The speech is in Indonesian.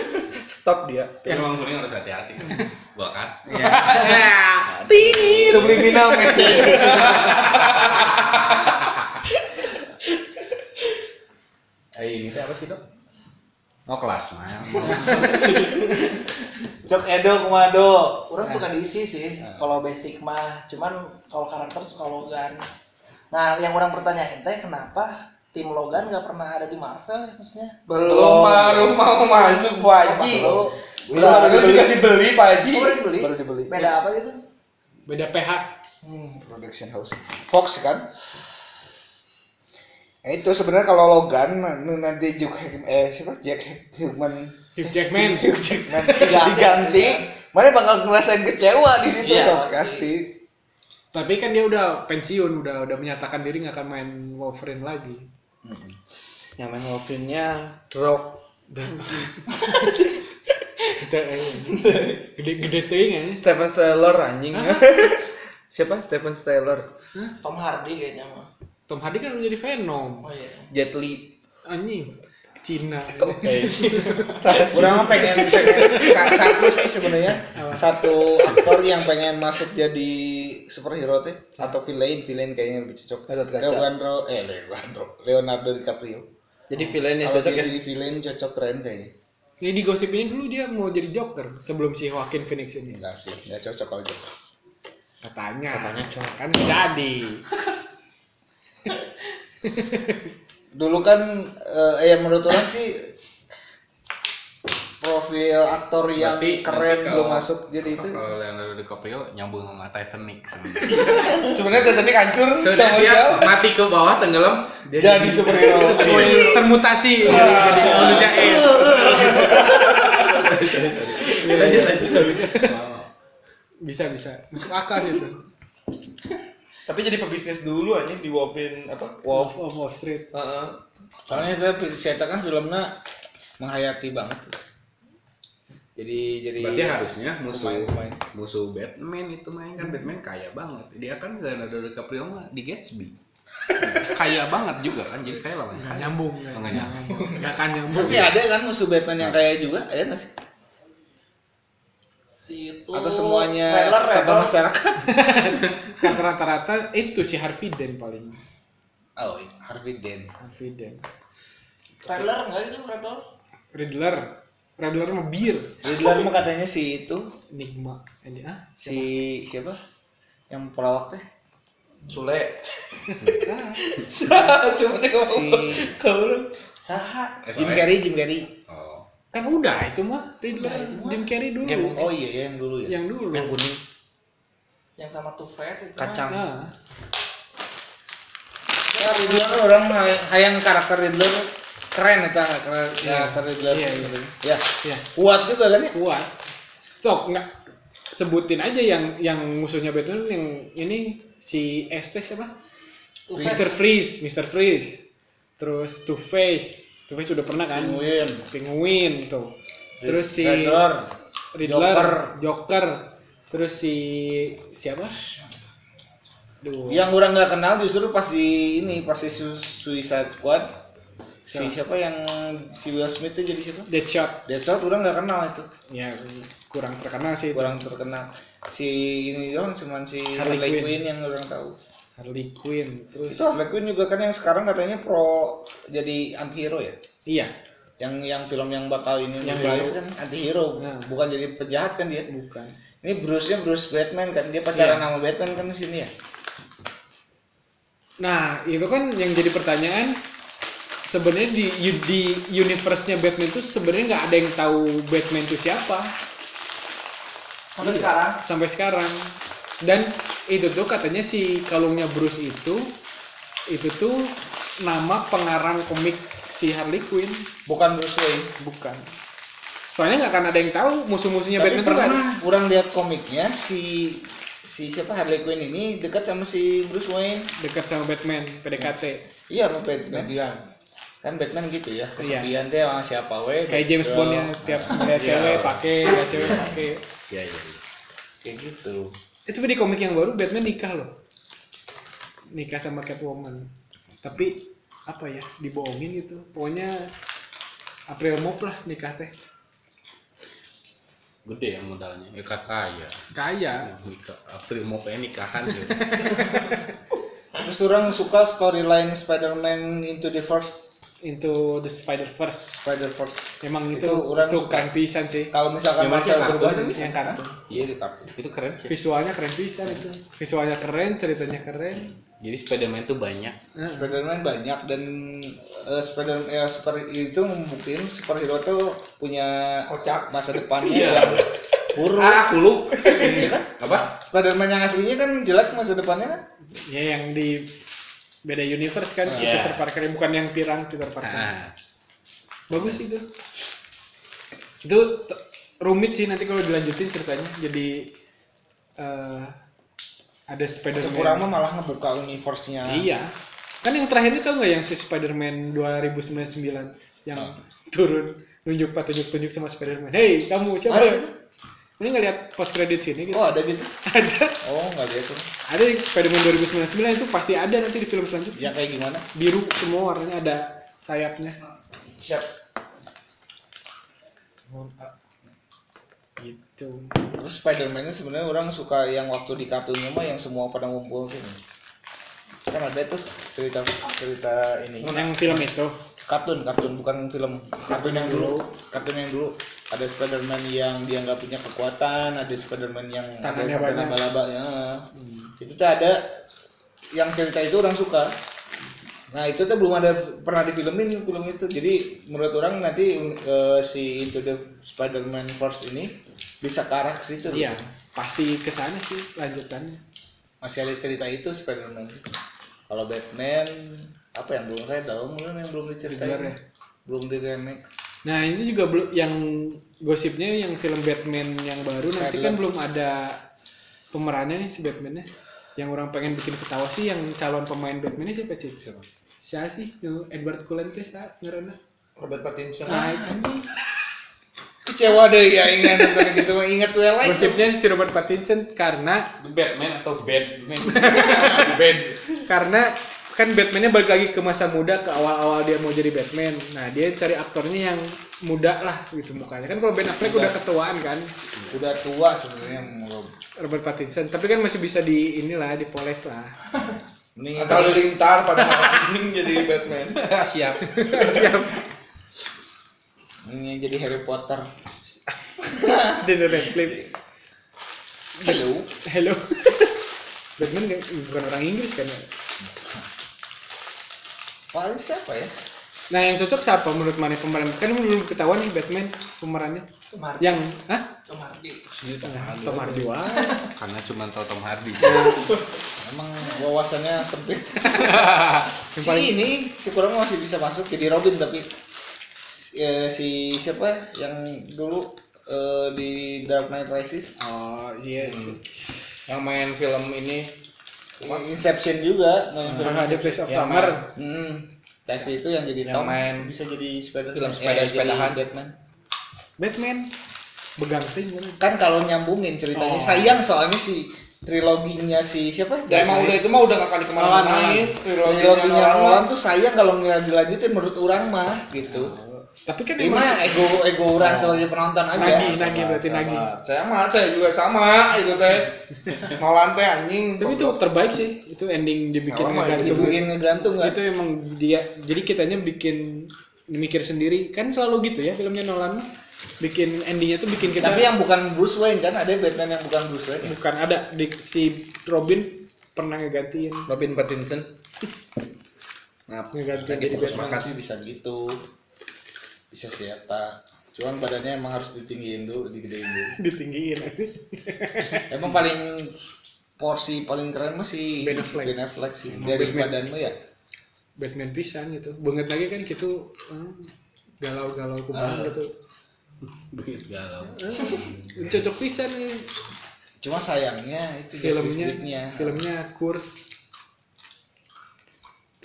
Stop dia. Tapi emang kuning harus hati-hati. Gua kan. subliminal message Eh ini teh apa sih dok? Oh kelas mah. cok edo kumado Orang suka diisi sih, kalau basic mah. Cuman kalau karakter suka Logan. Nah, yang orang pertanyain teh kenapa tim Logan nggak pernah ada di Marvel ya maksudnya? belum baru mau masuk Pak Haji Baru, belum baru juga dibeli Pak Haji baru dibeli. baru dibeli Beda apa gitu? Beda pH. Hmm, production house. Fox kan? Eh, itu sebenarnya kalau Logan nu nanti juga eh siapa Jack Human Hugh Jackman. diganti, mana bakal ngerasain kecewa di situ Iya, sok pasti. pasti. Tapi kan dia udah pensiun, udah udah menyatakan diri nggak akan main Wolverine lagi. Yang main Wolverine-nya Drog. Dan Itu, eh, gede gede teuing ya. Stephen Steller anjing. Siapa Stephen Steller? Tom Hardy kayaknya mah. Tom Hardy kan udah jadi Venom. Oh iya. Jet Li. Anjing. Cina. Kurang mah pengen pengen sa- satu sih sebenarnya Apa? satu aktor yang pengen masuk jadi superhero teh atau villain villain kayaknya lebih cocok. Gatot kaca. Leonardo eh Leonardo Leonardo DiCaprio. Jadi villain yang Kalau cocok dia ya. jadi villain cocok keren kayaknya. Jadi digosipin dulu dia mau jadi Joker sebelum si Joaquin Phoenix ini. Enggak sih, enggak cocok kalau gitu. cocok. Katanya. Katanya Kan jadi. dulu kan eh ya menurut orang sih profil aktor yang Nanti- keren nanti belum kalau- masuk jadi itu Kalau Leonardo DiCaprio nyambung sama Titanic sebenarnya. sebenarnya Titanic hancur Sebenarnya sama dia siapa mati ke bawah tenggelam dia jadi superhero Oh, iya. Termutasi jadi jadi manusia es. lanjut lanjut Oh. Bisa bisa. Masuk akal itu. Tapi jadi pebisnis dulu anjing di Wolverine apa? Wolf of Wall Street. Heeh. soalnya dia cerita kan filmnya menghayati banget jadi jadi Berarti harusnya musuh Pemain-pemain. musuh Batman itu main kan Batman kaya banget. Dia kan Leonardo DiCaprio mah di Gatsby. kaya banget juga kan jadi kaya lah. Nggak nyambung. Nggak Nggak nyambung. ya, Nggak akan nyambung. tapi ada kan musuh Batman yang kaya juga ada nggak sih Si Oh, itu atau semuanya Trailer, sama trailer. masyarakat Kan rata-rata itu si Harvey Dent paling. oh iya. Harvey Dent Harvey Dent. Trailer enggak gitu trailer? Riddler. Riddler mah bir. Riddler mah katanya si itu Enigma. Ini ah. si siapa yang pelawak teh Sule. Bisa. si Saha. Jim Carrey Jim Carrey Oh. kan udah itu mah Udah Riddler itu mah. Jim Carrey dulu. oh iya yang dulu ya yang dulu. Yang kuning. Yang sama Two Face itu. Kacang. Nah, Ya, Riddler orang hay- hayang karakter Riddler keren eta keren karakter Riddler. Iya, Ya, ya kuat juga kan ya? kuat. Sok nggak sebutin aja yang yang musuhnya Batman yang ini si S teh siapa? Two Mr. Face. Freeze, Mr. Freeze. Terus Two Face, Two Face udah pernah kan? Penguin. Penguin tuh. Terus si Riddler, Riddler, Joker. Joker, terus si siapa? Duh. Yang orang nggak kenal justru pas di ini pas di Su- Suicide Squad. Si siapa Siapa? yang si Will Smith itu jadi situ? Deadshot. Deadshot orang nggak kenal itu, Ya kurang terkenal sih itu. kurang terkenal. Si ini doang cuman si Harley Harley, Quinn. Quinn yang orang tahu. Harley Quinn terus Itu Harley Quinn juga kan yang sekarang katanya pro jadi anti-hero ya? iya Yang yang film yang bakal ini Yang dirilis baru. kan anti-hero, Nah. bukan jadi penjahat kan dia. bukan Ini Bruce-nya Bruce Batman kan, dia Iya. pacaran sama Batman kan di sini ya? Nah, itu kan yang jadi pertanyaan sebenarnya di di universe-nya Batman itu sebenarnya nggak ada yang tahu Batman itu siapa Sampai sekarang sampai sekarang. Dan itu tuh katanya si kalungnya Bruce itu itu tuh nama pengarang komik si Harley Quinn, Bukan Bruce Wayne. bukan. Soalnya nggak akan ada yang tahu musuh-musuhnya Tapi Iya, Batman kan itu nggak pernah ada. kurang lihat komiknya si si siapa Harley Quinn ini dekat sama si Bruce Wayne. dekat sama Batman PDKT. Iya, sama Batman. Kan Batman gitu ya, Iya. kesepian teh sama siapa we. Kayak James Bond ya, tiap Iya. lihat cewek pakai, lihat cewek pakai. Iya, iya, iya. Kayak gitu. Itu di komik yang baru Batman nikah loh. Nikah sama Catwoman. Tapi apa ya, dibohongin gitu. Pokoknya April Mop lah nikah teh. Gede ya modalnya. Ya kakak ya. Kaya. Nikah. April mau pengen nikahan gitu. Terus orang suka storyline Spider-Man Into the First Into the Spider-Verse. Spider-Verse. Emang itu Itu orang itu suka. keren pisan sih. Kalau misalkan Yang masih Marvel kartun berubah itu Yang kartun. Iya, di kartun. itu keren sih. Visualnya keren pisan itu. Visualnya keren, ceritanya keren. Nah, Jadi Spiderman tuh banyak. Heeh. Spider-Man banyak dan eh, Spider eh, super itu membuktiin superhero tuh punya Kocak. masa depannya yang buruk. Ah, hulu. Iya kan? Apa? Spider-Man yang aslinya kan jelek masa depannya kan? Ya yang di beda universe kan si Iya. Peter Parker bukan yang pirang Peter Parker. Ah, Bagus itu. Itu t- rumit sih nanti kalau dilanjutin ceritanya. Jadi eh ada Kurang mah Spider-Man. malah ngebuka universe-nya. Iya. Kan yang terakhir itu tau nggak yang si Spider-Man 2099 yang turun nunjuk tunjuk-tunjuk sama Spider-Man. Hey, kamu siapa? Ada itu? Ini nggak lihat post credit sini gitu. Oh, ada gitu. Ada. Oh, nggak gitu. Ada yang Spider-Man 2099 itu pasti ada nanti di film Yang selanjutnya. Ya, kayak gimana? Biru semua warnanya ada sayapnya. Siap. Gitu. Terus Spider-Man-nya sebenarnya orang suka yang waktu di kartunnya mah yang semua pada ngumpul sini. Kan ada tuh cerita cerita ini. Yang film itu. kartun kartun bukan film kartun yang dulu kartun yang dulu ada Spiderman yang dia nggak punya kekuatan ada Spiderman yang ada Tangannya sampai banyak. laba-laba ya itu tuh ada yang cerita itu orang suka nah itu tuh belum ada pernah difilmin film itu jadi menurut orang nanti eh, si Into the Spiderman Force ini bisa ke arah ke situ Iya, pasti ke sana sih lanjutannya. masih ada cerita itu Spiderman kalau Batman apa yang belum saya tahu mungkin yang belum diceritain Riddler ya? belum di remake Nah, ini juga belum yang gosipnya yang film Batman yang baru nanti kan Scarlet. belum ada pemerannya nih si Batmannya. Yang orang pengen bikin ketawa sih yang calon pemain Batmannya siapa sih? Siapa? Siapa sih? Yang Edward Cullen teh sa ngaranna? Robert Pattinson. Nah, anjing. kecewa deh ya ingat nonton gitu mah ingat tuh yang lain Gosipnya si Robert Pattinson karena The Batman atau Batman? Bad. karena kan Batmannya balik lagi ke masa muda ke awal-awal dia mau jadi Batman. Nah dia cari aktornya yang muda lah gitu mukanya. Kan kalau Ben Affleck udah ketuaan kan. udah tua sebenarnya menurut Robert Pattinson, tapi kan masih bisa di inilah dipoles lah. mending Atau lintar pada malam ini jadi Batman. Siap. mending yang jadi Harry Potter Daniel Radcliffe. hello Hello. Batman nggak- bukan orang Inggris kan ya? paling siapa ya Nah yang cocok siapa menurut mana pemeran? Kan belum ketahuan nih Batman pemerannya. kemarin Yang, hah? kemarin Nah, Tom Hardy wae. Karena cuma tahu Tom Hardy. emang wawasannya sempit si Yang paling- ini Cikurang masih bisa masuk jadi Robin tapi eh, si siapa ya? yang dulu eh, di Dark Knight Rises Oh iya. sih. Yang main film ini Inception juga main film Nah, The Place of Yang Summer. hmm. Dan si itu yang jadi Yang Tom main bisa jadi Spider film eh, sepeda-sepedahan. jadi Batman Batman. Begang ting kan. kan kalau nyambungin ceritanya Oh. sayang soalnya si triloginya si siapa? Dan Ya, emang udah itu mah udah gak kali Nolan, kemana-mana Nolan. Triloginya triloginya Nolan mah. Nolan tuh sayang kalau nggak dilanjutin menurut orang mah gitu. Oh. Tapi kan Ini mah ego ego orang sebagai penonton aja. nagi nagi berarti nagi. Saya mah saya juga sama itu teh. Nolan teh anjing. Tapi itu terbaik sih. Itu ending Nah, dibikin Sama, ngegantung. Dibikin ngegantung kan. Itu emang dia jadi kitanya bikin mikir sendiri kan selalu gitu ya filmnya Nolan mah. bikin endingnya tuh bikin kita Tapi yang bukan Bruce Wayne kan ada Batman yang bukan Bruce Wayne. bukan ada di, si Robin pernah ngegantiin Robin Pattinson. Nah, Ngeganti kan di jadi fokus Batman. makasih bisa gitu. Bisa siapa. Cuman badannya emang harus ditinggiin dulu, digedein dulu. ditinggiin Emang paling porsi paling keren masih Ben Affleck. Ben Affleck sih. Dari Batman. badanmu ya. Batman pisan gitu banget lagi kan gitu hmm, galau-galau Eh. kumaha gitu Galau. Eh, cocok pisan nih Cuma sayangnya itu filmnya Justice League-nya. filmnya kurs